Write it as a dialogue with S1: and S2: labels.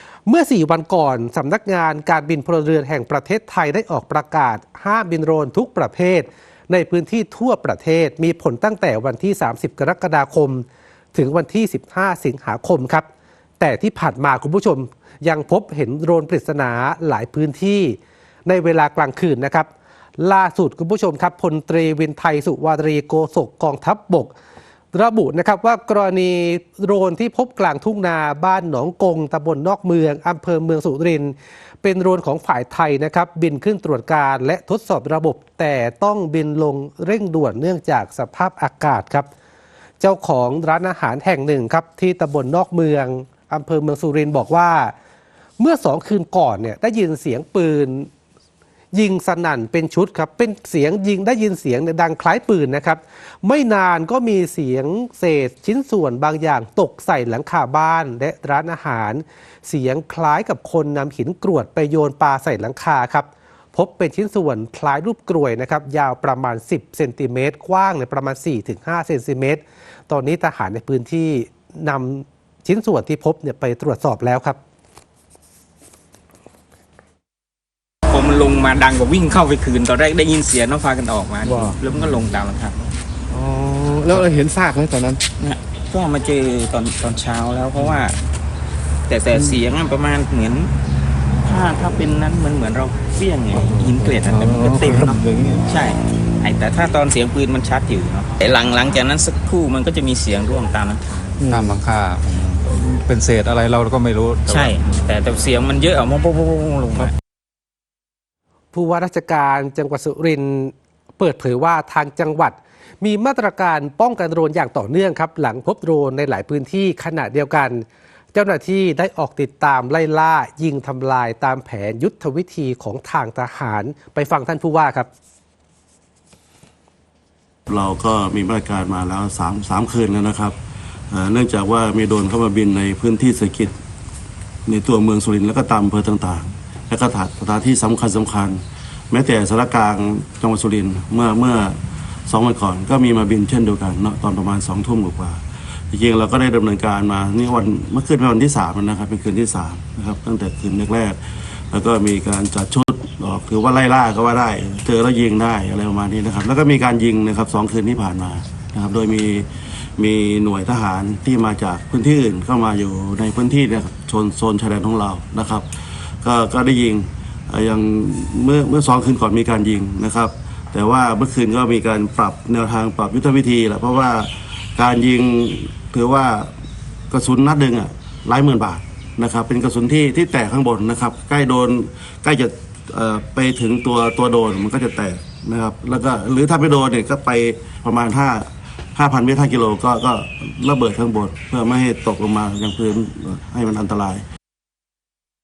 S1: เมื่อ 4 วันก่อน สำนักงานการบินพลเรือนแห่งประเทศไทยได้ออกประกาศห้ามบินโดรนทุกประเภท ในพื้นที่ทั่วประเทศมีผลตั้งแต่วันที่ 30 กรกฎาคม ถึงวันที่ 15 สิงหาคมครับ แต่ที่ผ่านมาคุณผู้ชมยังพบเห็นโดรนปริศนาหลายพื้นที่ ในเวลากลางคืนนะครับ ล่าสุดคุณผู้ชมครับพลตรีวินไทยสุวารีโกศกกองทัพบบก ระบุนะครับว่ากรณีโดรนที่พบกลางทุ่งนาบ้านหนองกงตำบลนอกเมืองอำเภอเมืองสุรินทร์เป็นโดรนของฝ่ายไทยนะครับ บินขึ้นตรวจการและทดสอบระบบ แต่ต้องบินลงเร่งด่วนเนื่องจากสภาพอากาศครับ เจ้าของร้านอาหารแห่งหนึ่งครับที่ตำบลนอกเมืองอำเภอเมืองสุรินทร์บอกว่าเมื่อสองคืนก่อนเนี่ยได้ยินเสียงปืน ยิงสนั่นเป็นชุดครับเป็นเสียงยิงได้ยินเสียงดังคล้ายปืนนะครับ ไม่นานก็มีเสียงเศษชิ้นส่วนบางอย่างตกใส่หลังคาบ้านและร้านอาหาร เสียงคล้ายกับคนนำหินกรวดไปโยนปลาใส่หลังคาครับพบเป็นชิ้นส่วนคล้ายรูปกรวยนะครับยาวประมาณ 10 เซนติเมตรกว้างเนี่ยประมาณ 4-5 เซนติเมตร ตอนนี้ทหารในพื้นที่นำชิ้นส่วนที่พบเนี่ยไปตรวจสอบแล้วครับ
S2: พอ มันลงมาดังก็วิ่งเข้าไปคืนตอนแรกได้ยินเสียงน้องพากันออกมา
S3: ว้าว
S2: แล้วมันก็ลงตามหลังคา
S3: อ๋อแล้วเราเห็นซากไหมตอนนั้น
S2: เนี่ยก็มาเจอตอนตอนเช้าแล้วเพราะว่า แต่แต่เสียงอะประมาณเหมือน ถ้าถ้าเป็นนั้นเหมือนเหมือนเราเฟี้ยงไงหินเกล็ดอะแต่มันก็เต็มเนาะ
S3: อย่างเงี้ย
S2: ใช่ไอแต่ถ้าตอนเสียงปืนมันชัดอยู่เนาะแต่หลังหลังจากนั้นสักครู่มันก็จะมีเสียงร่วงตามนั้น
S4: ตามหลังคาเป็นเศษอะไรเราก็ไม่รู้แต่ว่า
S2: ใช่ แต่แต่เสียงมันเยอะอะมองปุ๊บปุ๊บปุ๊บลงมา
S1: ผู้ว่าราชการจังหวัดสุรินทร์เปิดเผยว่าทางจังหวัด มีมาตรการป้องกันโดรนอย่างต่อเนื่องครับ หลังพบโดรนในหลายพื้นที่ขณะเดียวกัน เจ้าหน้าที่ได้ออกติดตามไล่ล่า ยิงทำลายตามแผนยุทธวิธีของทางทหารไปฟังท่านผู้ว่าครับ
S5: เราก็มีมาตรการมาแล้วสามสามคืนแล้วนะครับเนื่องจากว่ามีโดรนเข้ามาบินในพื้นที่เศรษฐกิจในตัวเมืองสุรินทร์และก็ตามอำเภอต่างๆ และก็สถานที่สำคัญสำคัญ แม้แต่สารกลางจังหวัดสุรินทร์เมื่อเมื่อสองวันก่อนก็มีมาบินเช่นเดียวกันเนาะตอนประมาณสองทุ่มกว่าจริงๆเราก็ได้ดำเนินการมานี่วันเมื่อคืนเป็นวันที่สามแล้วนะครับ เป็นคืนที่สามนะครับ ตั้งแต่คืนแรกๆแล้วก็มีการจัดชุดออกถือว่าไล่ล่าก็ว่าได้ เจอแล้วยิงได้อะไรประมาณนี้นะครับ แล้วก็มีการยิงนะครับสองคืนที่ผ่านมานะครับ โดยมีมีหน่วยทหารที่มาจากพื้นที่อื่นเข้ามาอยู่ในพื้นที่เนี่ยครับโซนโซนชายแดนของเรานะครับ ก็ก็ได้ยิงอย่างเมื่อเมื่อสองคืนก่อนมีการยิงนะครับ แต่ว่าเมื่อคืนก็มีการปรับแนวทางปรับยุทธวิธีแหละเพราะว่าการยิงถือว่ากระสุนนัดหนึ่งอะหลายหมื่นบาทนะครับเป็นกระสุนที่ที่แตกข้างบนนะครับ ใกล้โดนใกล้จะไปถึงตัวตัวโดนมันก็จะแตกนะครับแล้วก็หรือถ้าไม่โดนเนี่ยก็ไปประมาณห้าห้าพันเมตรห้ากิโลก็ก็ระเบิดข้างบน เพื่อไม่ให้ตกลงมายังพื้นให้มันอันตราย